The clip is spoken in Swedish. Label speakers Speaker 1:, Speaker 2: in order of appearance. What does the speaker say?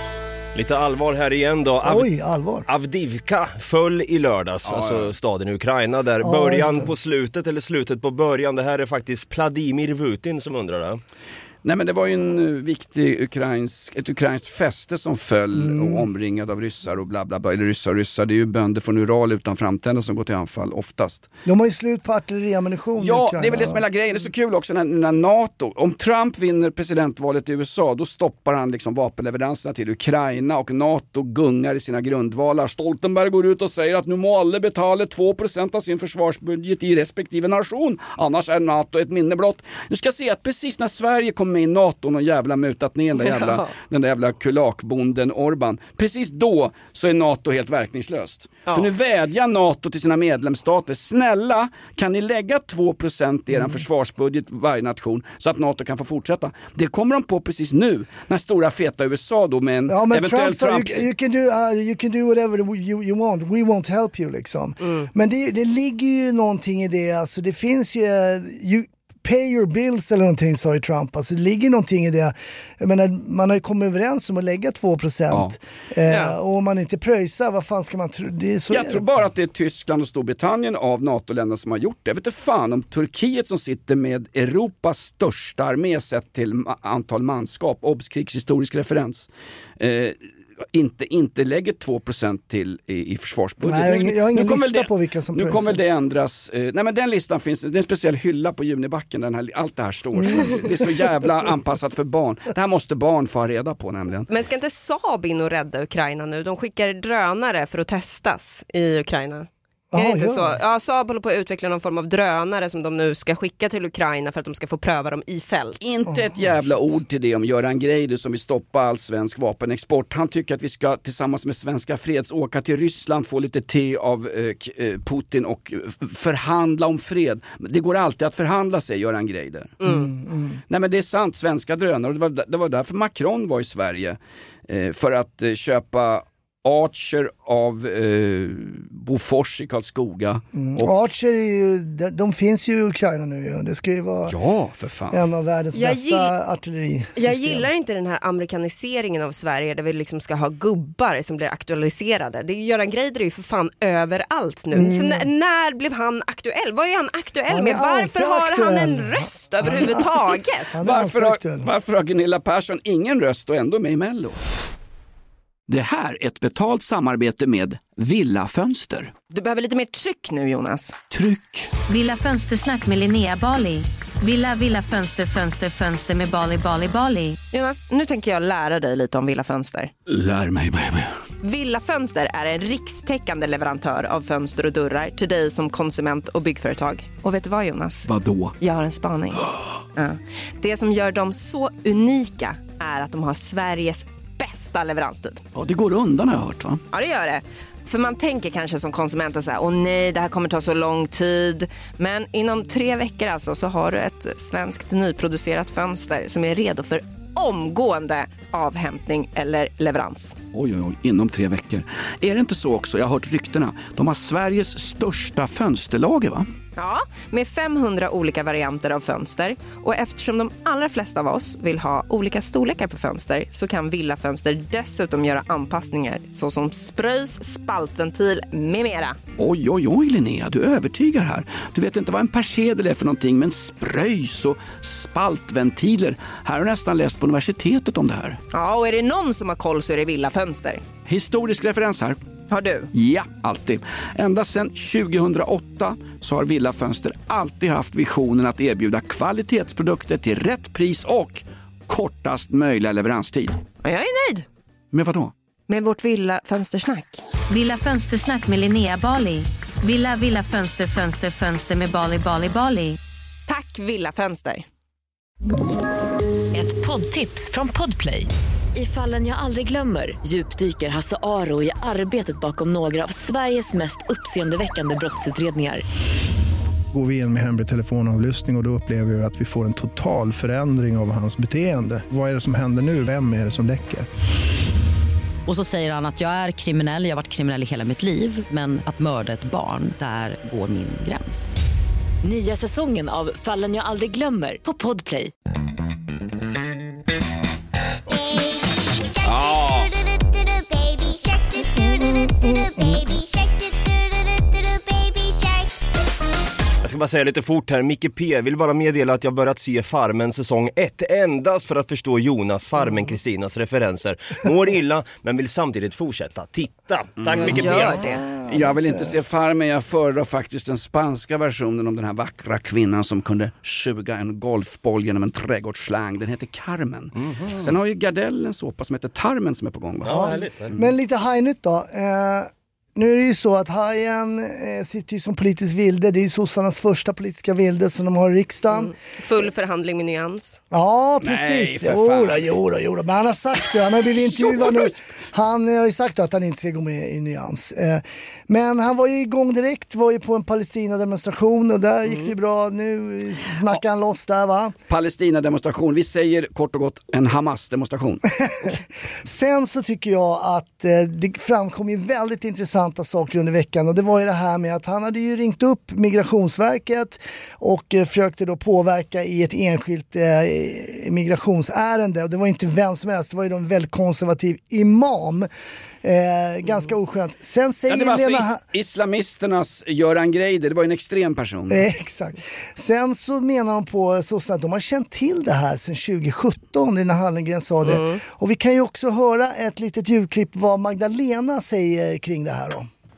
Speaker 1: Lite allvar här igen då. Av-
Speaker 2: Oj, allvar.
Speaker 1: Avdivka föll i lördags, alltså staden i Ukraina där
Speaker 2: Ja,
Speaker 1: början på slutet eller slutet på början. Det här är faktiskt Vladimir Putin som undrar det.
Speaker 3: Nej men det var ju en eh, viktig ukrainsk, ett ukrainskt fäste som föll
Speaker 2: Mm.
Speaker 3: och omringad av ryssar och bla bla bla. Eller ryssar och ryssar, det är ju bönder från Ural utan framtänder som går till anfall oftast.
Speaker 2: De har ju slut på artilleriammunition
Speaker 3: Ja,
Speaker 2: Ukraina,
Speaker 3: det är väl det som är hela grejen. Det är så kul också när, när NATO, om Trump vinner presidentvalet i USA, då stoppar han liksom vapenleveranserna till Ukraina och NATO gungar i sina grundvalar. Stoltenberg går ut och säger att nu må alla betala 2% av sin försvarsbudget i respektive nation, annars är NATO ett minne blott. Du ska se att precis när Sverige kom med i NATO, någon jävla mutat ner den där jävla,
Speaker 4: Ja.
Speaker 3: den där jävla kulakbonden Orban, precis då så är NATO helt verkningslöst.
Speaker 4: Ja.
Speaker 3: För nu vädjar NATO till sina medlemsstater, snälla kan ni lägga 2% i er försvarsbudget varje nation så att NATO kan få fortsätta. Det kommer de på precis nu, när stora feta USA då med en
Speaker 2: Ja men
Speaker 3: eventuell
Speaker 2: Trump
Speaker 3: Trump...
Speaker 2: you, you, can do, uh, you can do whatever you, you want, we won't help you liksom.
Speaker 3: Mm.
Speaker 2: Men det, det ligger ju någonting i det, alltså det finns ju, eh, you, pay your bills eller någonting sa ju Trump, alltså det ligger någonting i det. Jag menar, man har ju kommit överens om att lägga 2%
Speaker 3: Ja.
Speaker 2: eh,
Speaker 4: Ja.
Speaker 2: och om man inte pröjsar, vad fan ska man tro? Det är så är
Speaker 3: Jag
Speaker 2: det.
Speaker 3: tror bara att det är Tyskland och Storbritannien av NATO-länderna som har gjort det. Jag vet inte fan om Turkiet som sitter med Europas största armé sett till antal manskap, obs krigshistorisk referens, eh, inte, inte lägger 2% till i, i försvarsbudget.
Speaker 2: Nej, jag har ingen- jag har ingen
Speaker 3: Nu kommer
Speaker 2: lista
Speaker 3: det,
Speaker 2: på vilka som
Speaker 3: Nu kommer det ändras. Eh, nej men den listan finns, det är en speciell hylla på Junibacken den här, allt det här står. Det är så jävla anpassat för barn. Det här måste barn få reda på nämligen.
Speaker 4: Men ska inte Saab in och rädda Ukraina nu? De skickar drönare för att testas i Ukraina. Är det inte så? Ja, Saab håller på att utveckla någon form av drönare som de nu ska skicka till Ukraina för att de ska få pröva dem i fält.
Speaker 3: Inte ett jävla ord till det om Göran Greider som vill stoppa all svensk vapenexport. Han tycker att vi ska tillsammans med Svenska Freds åka till Ryssland, få lite te av eh, eh, Putin och eh, förhandla om fred. Det går alltid att förhandla säger Göran Greider. Nej men det är sant, svenska drönare. Det, var, det var därför Macron var i Sverige. Eh, för att eh, köpa Archer av eh, Bofors i Karlskoga. Och,
Speaker 2: Archer är ju, de, de finns ju i Ukraina nu. Det ska ju vara
Speaker 3: ja, för fan.
Speaker 2: en av världens
Speaker 4: Jag
Speaker 2: bästa
Speaker 4: gill-
Speaker 2: artillerisystem.
Speaker 4: Jag gillar inte den här amerikaniseringen av Sverige där vi liksom ska ha gubbar som blir aktualiserade. Det är Göran Greider är ju för fan överallt nu. Så n- när blev han aktuell? Vad är han aktuell
Speaker 2: Han är
Speaker 4: med? Varför har han en
Speaker 2: aktuell.
Speaker 4: röst överhuvudtaget?
Speaker 3: Varför har,
Speaker 2: aktuell.
Speaker 3: varför har Gunilla Persson ingen röst och ändå med i Mello? Det här är ett betalt samarbete med Villa Fönster.
Speaker 4: Du behöver lite mer tryck nu Jonas.
Speaker 3: Tryck!
Speaker 5: Villa Fönstersnack med Linnea Bali. Villa, villa, fönster, fönster, fönster med Bali, Bali, Bali.
Speaker 4: Jonas, nu tänker jag lära dig lite om Villa Fönster.
Speaker 3: Lär mig baby.
Speaker 4: Villa Fönster är en rikstäckande leverantör av fönster och dörrar till dig som konsument och byggföretag. Och vet du vad Jonas?
Speaker 3: Vadå?
Speaker 4: Jag har en spaning. Ja. Det som gör dem så unika är att de har Sveriges bästa leveranstid.
Speaker 3: Ja, det går undan har jag hört va?
Speaker 4: Ja, det gör det. För man tänker kanske som konsument att så här, åh nej, det här kommer ta så lång tid. Men inom tre veckor alltså så har du ett svenskt nyproducerat fönster som är redo för omgående avhämtning eller leverans.
Speaker 3: Oj, oj, oj, inom tre veckor. Är det inte så också, jag har hört ryktena, de har Sveriges största fönsterlager va?
Speaker 4: Ja, med 500 olika varianter av fönster. Och eftersom de allra flesta av oss vill ha olika storlekar på fönster så kan Villa Fönster dessutom göra anpassningar såsom spröjs, spaltventil med mera.
Speaker 3: Oj, oj, oj Linnea, du övertygar här. Du vet inte vad en persedel är för någonting, men spröjs och spaltventiler. Här har jag nästan läst på universitetet om det här.
Speaker 4: Ja, och är det någon som har koll så är det Villa Fönster.
Speaker 3: Historisk referens här.
Speaker 4: Har du?
Speaker 3: Ja, alltid. Ända sedan 2008 så har Villa Fönster alltid haft visionen att erbjuda kvalitetsprodukter till rätt pris och kortast möjliga leveranstid.
Speaker 4: Ja, jag är nöjd
Speaker 3: Men vadå?
Speaker 4: med vårt Villa Fönstersnack.
Speaker 5: Villa Fönstersnack med Linnea Bali. Villa, villa, fönster, fönster, fönster med Bali, Bali, Bali.
Speaker 4: Tack Villa Fönster.
Speaker 6: Ett poddtips från Podplay. I fallen jag aldrig glömmer djupdyker Hasse Aro i arbetet bakom några av Sveriges mest uppseendeväckande brottsutredningar.
Speaker 7: Går vi in med hemlig telefonavlyssning och, och då upplever vi att vi får en total förändring av hans beteende. Vad är det som händer nu? Vem är det som läcker?
Speaker 8: Och så säger han att jag är kriminell, jag har varit kriminell i hela mitt liv men att mörda ett barn, där går min gräns.
Speaker 6: Nya säsongen av Fallen jag aldrig glömmer på Podplay.
Speaker 1: Jag ska bara säga lite fort här, Micke P vill bara meddela att jag börjat se Farmen säsong 1 endast för att förstå Jonas, Farmen, Kristinas referenser. Mår illa men vill samtidigt fortsätta titta. Tack Micke P.
Speaker 4: Gör det.
Speaker 3: Jag vill inte se Farmen, jag föredrar faktiskt den spanska versionen om den här vackra kvinnan som kunde suga en golfboll genom en trädgårdsslang. Den heter Carmen. Sen har ju Gardell en såpa som heter Tarmen som är på gång. Va?
Speaker 1: Ja, härligt.
Speaker 2: Men lite hajnytt då. Eh, nu är det ju så att Hajen eh, sitter ju som politisk vilde. Det är ju sossarnas första politiska vilde som de har i riksdagen.
Speaker 4: Full förhandling med nyans.
Speaker 2: Ja,
Speaker 3: Nej,
Speaker 2: precis.
Speaker 3: för
Speaker 2: Jo,
Speaker 3: fan.
Speaker 2: jo, då, jo då. Men han har sagt det. Han har blivit intervjuad nu. Han eh, har ju sagt att han inte ska gå med i Nyans. Eh, Men han var ju igång direkt, var ju på en Palestina-demonstration och där gick det ju bra. Nu snackar han loss där va.
Speaker 3: Palestina-demonstration, vi säger kort och gott en Hamas-demonstration.
Speaker 2: Sen så tycker jag att eh, det framkom ju väldigt intressanta saker under veckan och det var ju det här med att han hade ju ringt upp Migrationsverket och eh, försökte då påverka i ett enskilt eh, migrationsärende och det var inte vem som helst, det var ju en väldigt konservativ imam. Eh, ganska oskönt. Sen säger
Speaker 3: Ja, det var alltså
Speaker 2: Lena...
Speaker 3: is-
Speaker 2: Ha-
Speaker 3: islamisternas Göran Greider, det var en extrem person.
Speaker 2: Exakt. Sen så menar de på sossarna att de har känt till det här sedan 2017 när Hallengren sa det. Och vi kan ju också höra ett litet ljudklipp vad Magdalena säger kring det här.